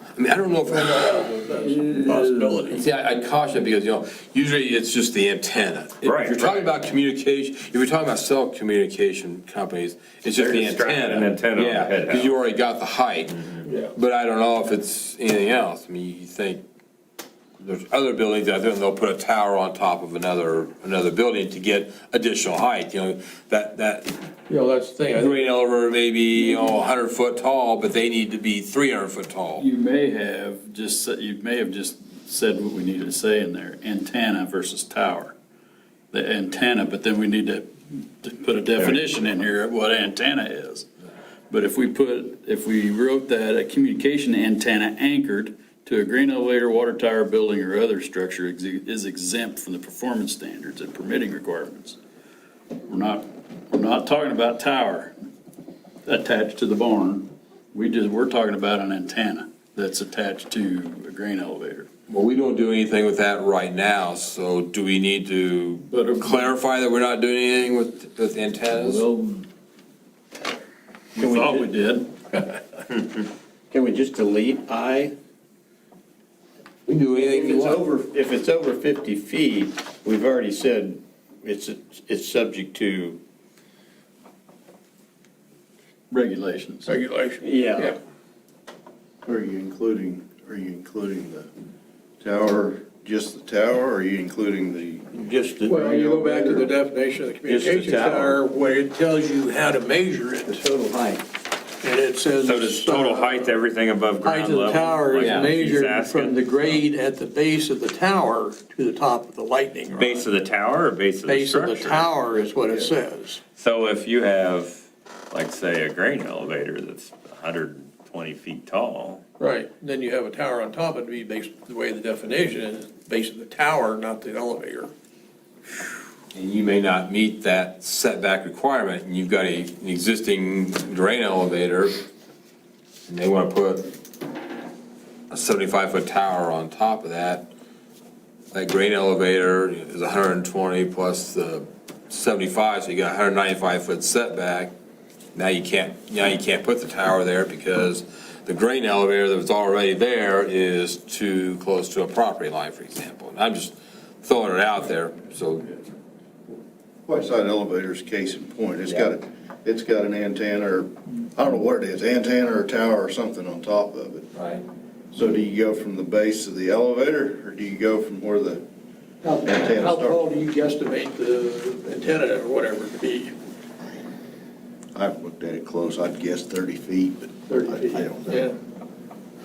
I mean, I don't know if That's a Possibility. See, I I caution because, you know, usually it's just the antenna. If Right, you're talking right. about communication, if you're talking about cell communication companies, it's just They're the just strapping antenna. an antenna on the Yeah, head because you now. already got the height. Yeah. But I don't know if it's anything else. I mean, you think there's other buildings out there and they'll put a tower on top of another, another building to get additional height, you know, that, that You know, that's the thing. I think green elevator may be, you know, hundred foot tall, but they need to be three hundred foot tall. You may have just, said- you may have just said what we needed to say in there, antenna versus tower. The antenna, but then we need to, to put a definition in here of what antenna is. But if we put, if we wrote that a communication antenna anchored to a green elevator, water tower, building, or other structure exe- is exempt from the performance standards and permitting requirements. We're not, we're not talking about tower attached to the barn. We just, we're talking about an antenna that's attached to a grain elevator. Well, we don't do anything with that right now, so do we need But to if- clarify that we're not doing anything with, with antennas? Well, we thought we did. Can we just delete I? We can do If anything you it's want. over, if it's over 50 feet, we've already said it's, it's subject to, Regulations. Regulation. yeah. Are you including, are you including the tower, just the tower, or are you including the? Just, the- Well, you go back to the definition of the Just the communication tower. tower, where it tells you how to measure it, the total height. and it says. So does total uh, height, everything above Height ground of the level? tower like is he's measured from asking? the grade at the base of the tower to the top of the lightning rod. Base of the tower or base of the Base of structure? the tower is what it says. So if you have, like, say, a grain elevator that's hundred and twenty feet tall, Right. Then you have a tower on top, it'd be based, the way the definition is, base of the tower, not the elevator. And you may not meet that setback requirement, and you've got a, an existing drain elevator, and they wanna put a seventy-five foot tower on top of that. That grain elevator is hundred and twenty plus the seventy-five, so you got a hundred and ninety-five foot setback. Now you can't, now you can't put the tower there because the grain elevator that was already there is too close to a property line, for example. And I'm just throwing it out there, so Whiteside elevator's case in point, it's got, a- it's got an antenna, or, I don't know what it is, antenna or tower or something on top of it. Right. So do you go from the base of the elevator, or do you go from where the, How Antenna how start. tall do you guesstimate the antenna or whatever to be? I haven't looked at it close, I'd guess thirty feet, but I I 30 feet? don't Yeah. know.